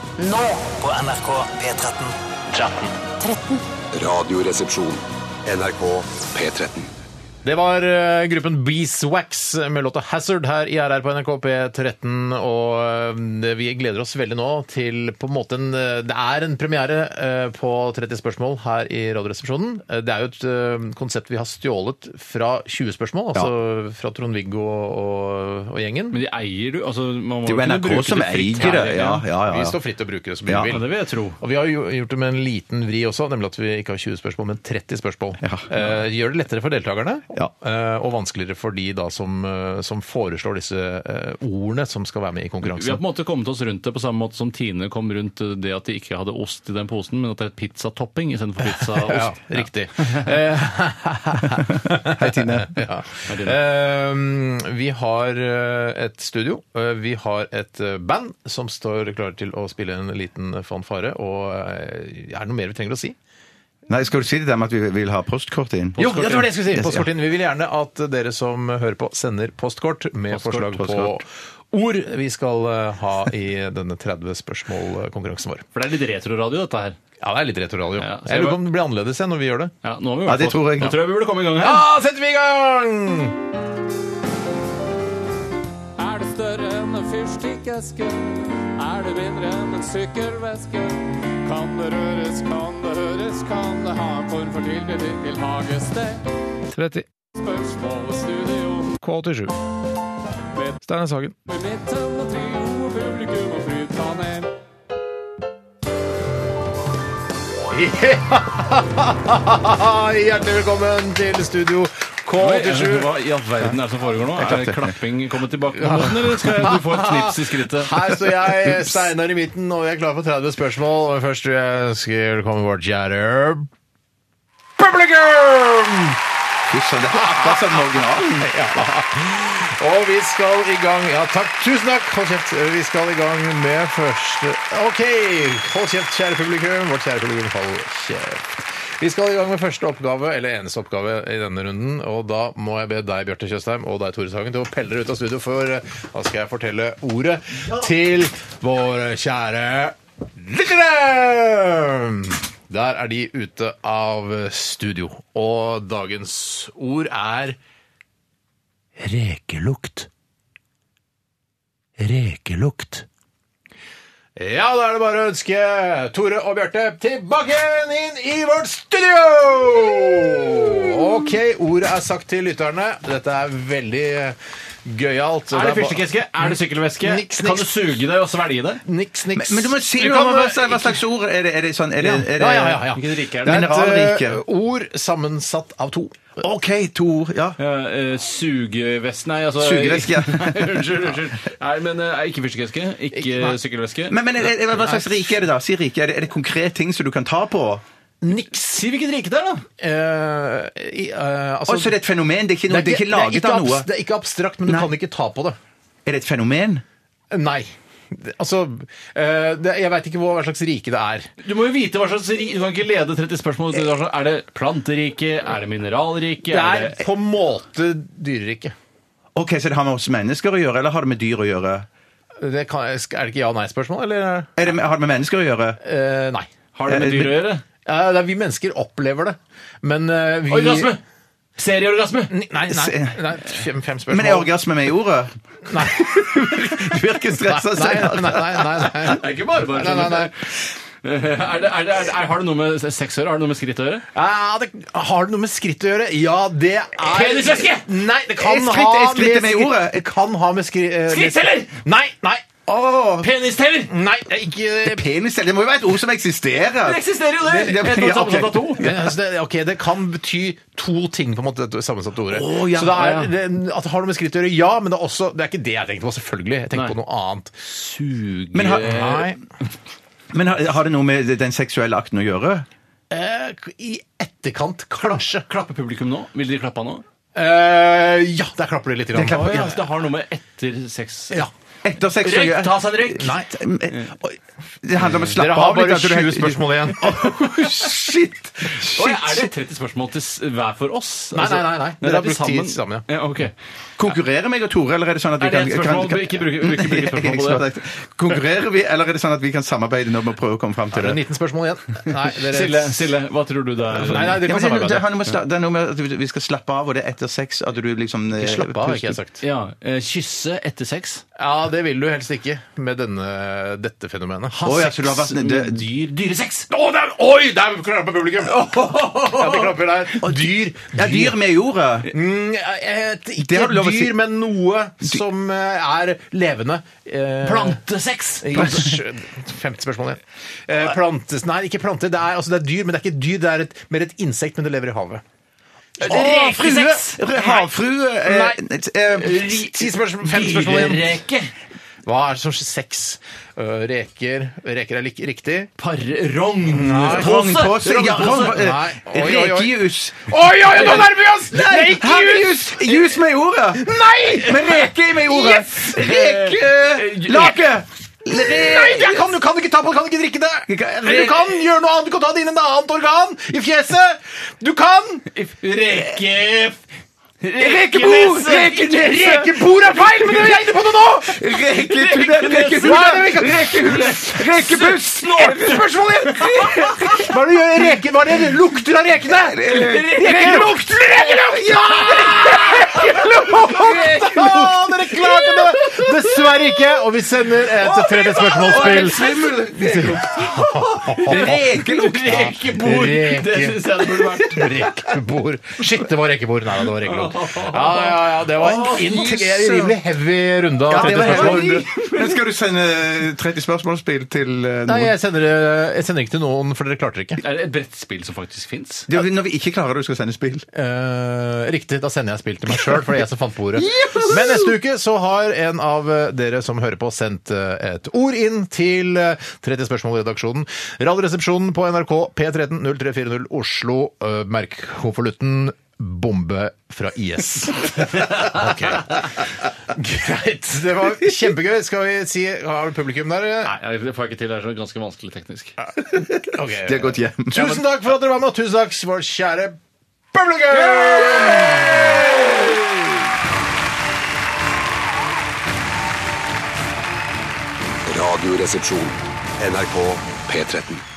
nå på NRK P13. Radioresepsjon. NRK P13. Det var eh, gruppen Beeswax med låta 'Hazard' her i RR på NRK P13. Og eh, vi gleder oss veldig nå til på en måte en eh, Det er en premiere eh, på 30 spørsmål her i Radioresepsjonen. Eh, Det er jo et eh, konsept vi har stjålet fra 20 spørsmål, altså fra Trond-Viggo og, og gjengen. Men de eier du altså, man må Det er jo kunne NRK bruke som det fritt eier det. her, Ja, ja, ja. Vi ja. står fritt til å bruke det så mye Ja. vi Ja, vil. det vil jeg tro. Og vi har jo gjort det med en liten vri også, nemlig at vi ikke har 20 spørsmål, men 30 spørsmål. Ja. Eh, gjør det lettere for deltakerne, Ja. eh, og vanskeligere for de da som, eh, som foreslår disse eh, ordene som skal være med Vi i har på konkurransen. en måte kommet oss rundt det på samme måte som Tine kom rundt det at de ikke hadde ost i den posen, men at det er pizzatopping istedenfor Ja, pizzaost. riktig. Eh, Hei, Tine. ja. Hei, Tine. Eh, vi har eh, et studio. eh, Vi har et eh, band som står klare til å spille en liten fanfare. Og eh, er det noe mer vi trenger å si? Nei, skal du si det der med at vi vil ha postkortet inn? Jo, ja, det var det jeg skulle si. Yes, Postkort inn. Vi vil gjerne at dere som hører på, sender postkort med Postkort, forslag på ord vi skal eh, ha i denne 30 spørsmål-konkurransen vår. For det er litt retroradio, dette her. Ja, det er litt retorradio. Ja, så jeg lurer jeg på om det blir annerledes enn når vi gjør det. Ja, nå har vi Ja, i hvert det fall- tror jeg. Nå tror jeg vi burde komme i gang her. Ja, setter vi i gang! Er det større enn en fyrstikkeske? Er det mindre enn en sykkelveske? Kan det røres, kan det høres, kan det ha en form for tilknytning til hagested? 30 Spørsmål i studio K87. Steinar Sagen. i midten og trio og publikum og flypanel. Hjertelig velkommen til studio K87. Hva i all verden er det som foregår nå? Er det klapping kommer tilbake på måten, eller skal jeg, du få et knips i skrittet? Her står jeg, Steinar i midten, og vi er klare for 30 spørsmål. Og først vil jeg ønske velkommen vårt kjære publikum! Fy søren, det er akkurat som originalen. Ja. Og vi skal i gang Ja, takk. Tusen takk. Hold kjeft. Vi skal i gang med første OK. Hold kjeft, kjære publikum. Vårt kjære publikum, hold kjeft. Vi skal i gang med første oppgave, eller eneste oppgave i denne runden. Og da må jeg be deg, Bjarte Tjøstheim, og deg, Tore Sagen, til å pelle dere ut av studio, for eh, da skal jeg fortelle ordet til våre kjære lyttere! Der er de ute av studio. Og dagens ord er Rekelukt. Rekelukt. Ja, da er det bare å ønske Tore og Bjarte tilbake igjen inn i vårt studio! OK, ordet er sagt til lytterne. Dette er veldig eh, gøyalt. Er det fyrstikkeske? Er det sykkelveske? Niks, Kan du niks. suge deg og svelge det? Niks, niks. Men du må si Du noe kan, eh, om hva, hva slags ord er det, er det sånn er det, er det, Ja, ja, ja, ja. Hvilken rike er Det det? er et Mineralrike. eh, ord sammensatt av to. OK, to ord. Ja. Uh, sugevest Nei, altså Sugeveske. Nei, unnskyld. unnskyld Nei, men eh, Ikke fyrstikkeske, ikke sykkelveske. Men, men er, er, hva slags rike er det, da? Si rike. Er det, er det konkrete ting som du kan ta på? Niks. Si hvilket rike det er, da! eh, i, eh, altså- Og så er det et fenomen. Det er ikke, noe, det er ikke det er laget ikke av noe. abs- Det er ikke abstrakt, men du Nei. kan ikke ta på det. Er det et fenomen? Nei. Det- Altså, eh, det, jeg veit ikke hva hva slags rike det er. Du må jo vite hva slags ri- Du kan ikke lede 30 spørsmål til hva slags- Er det planterike? Er det mineralrike? Det er på en måte dyreriket. Ok, Så det har med oss mennesker å gjøre, eller har det med dyr å gjøre? Det kan, er det ikke ja-nei-spørsmål, eller? Er det, med- har det med mennesker å gjøre? Eh, nei. Har det med dyr å gjøre? Eh, det er, vi mennesker opplever det, men eh, vi Orgasme! Serieorgasme! Nei, nei, nei, Se- nei fem, fem spørsmål. Men er orgasme med i ordet? Nei, Du virker stressa. nei, nei, nei, nei, nei. Det er ikke bare bare Nei, nei, nei. Er det, er det, er, det- har det noe med sex å gjøre? Har det noe med skritt å gjøre? Ja, det, har det noe med skritt å gjøre? Ja, det er Penisvæske! Nei, det kan Er skritt- ha er skrittet med i ordet? Det kan ha med skri... eh, med- Skrittceller! Nei, nei, Åh, Penisteller! nei, det er ikke penis Det må jo være et ord som eksisterer. Det eksisterer jo, det! Det- det- Et og ja, ok. sammensatt av to. Men, altså, det, ok, det kan bety to ting, på en måte, dette sammensatte ordet. Å, ja, så det ja, er, ja. det, at det har noe med skritt å gjøre, ja, men det er også Det er ikke det jeg tenkte på, selvfølgelig. Jeg tenkte Nei. på noe annet. Suge Men har- Nei. Men har, har det noe med den seksuelle akten å gjøre? Eh, I etterkant, kanskje. Klapper publikum nå? Vil de klappe nå? Eh, ja, der klapper det litt. Grann. Å ja, så det har noe med etter sex ja. Etter sex å Røyk! gjøre? Ta seg en røyk! Nei. Oi, Det handler om å slappe Dere har av litt, bare at du- 20 spørsmål igjen. Åh, shit! Oi, er det shit. 30 spørsmål til s- hver for oss? Altså, Nei, nei, nei, nei. det Dere har er til brukt tid sammen, ja. ja. ok. Konkurrerer meg og Tore, eller er det sånn at vi Er det kan ett spørsmål? kan- Ikke bruke- bruke- bruke spørsmål på det. Konkurrerer vi, eller er det sånn at vi kan samarbeide nå med å prøve å komme fram til Det er det? 19 spørsmål igjen. Nei, dere, Sille, Sille, hva tror du det er? Nei, nei, Ja, men dere kan det, det, samarbeide. har noe med, sla- det er noe med at vi skal slappe av, og det er etter sex at du liksom eh, Slapp av, har ikke jeg puster. sagt. Ja, eh, Kysse etter sex? Ja, det vil du helst ikke med denne, dette fenomenet. Ha Å, ja, sex så du har vært- med det- mm, dyr? Dyresex! Å, der, oi, der klapper publikum! Ja, de klapper der. Dyr. Ja, dyr med i ordet. Mm, et, Det ikke har du lov å si. dyr, men noe som eh, er levende. Eh, Plantesex! i- Femte spørsmål igjen. Eh, plantes Nei, ikke planter. Det er, altså, det er dyr, men det er ikke dyr. Det er et, mer et insekt, men det lever i havet. Å, frue! Rekesex! Re- Havfrue! eh, eh, Ti- ti spørsmål, fem spørsmål igjen. Dyrereke! Hva er sånn sex? Eh, reker Reker er lik, riktig. Parrogn! Rognpose! Ja, altså, eh, rognpose. Rognpose. Nei, oi, oi, oi. Rekejus! Oi, oi, nå nærmer vi oss! Nei, havjus! Jus med i ordet! Nei! Med reke med i ordet. Yes! Eh, Reke... Lake! Nei, jeg kan, du kan ikke ta på, du kan ikke drikke det! Men du kan gjøre noe annet, du kan ta det inn i et annet organ, i fjeset! Du kan! Reke... Rekebord! Rekenese! Rekebord er feil, men dere regner på det nå! Reketunnel! Rekehule! Rekehule! Rekebuss! Spørsmål igjen! Hva er det du gjør? Reke, hva er det lukter av rekene? Rekelukt! Rekelukt! Ja! Rekelukt! Å, dere klarte det! Dessverre ikke, og vi sender et tredje spørsmålsspill. Rekelukt! Rekebord! Det Reke. syns jeg det burde vært. Rekebord. Shit, det var rekebord. Nei, det var rekelukt. Ja, ja, ja, det var en integrerende rimelig heavy runde av Ja, 30 det var spørsmål. heavy. Men skal du sende 30 spørsmålsspill til eh, noen? Nei, jeg sender, det- jeg sender ikke til noen, for dere klarte det ikke. Er det et brettspill som faktisk fins? Det er Når vi ikke klarer det, du skal sende spill. Eh, riktig, da sender jeg spill til meg sjøl, for det er jeg som fant på ordet. Men neste uke så har en av eh, dere som hører på, sendt eh, et ord inn til eh, 30 spørsmål i redaksjonen. Radioresepsjonen på NRK P13 0340 Oslo. Eh, Merk konvolutten. Bombe fra IS. Ok. Greit. Det var kjempegøy. Skal vi si Har du publikum der? Nei, det får jeg ikke til. Det er så ganske vanskelig teknisk. Ok. De har gått hjem. Tusen takk for at dere var med, og tusen takk, vår kjære publikum! Radioresepsjon. NRK P13.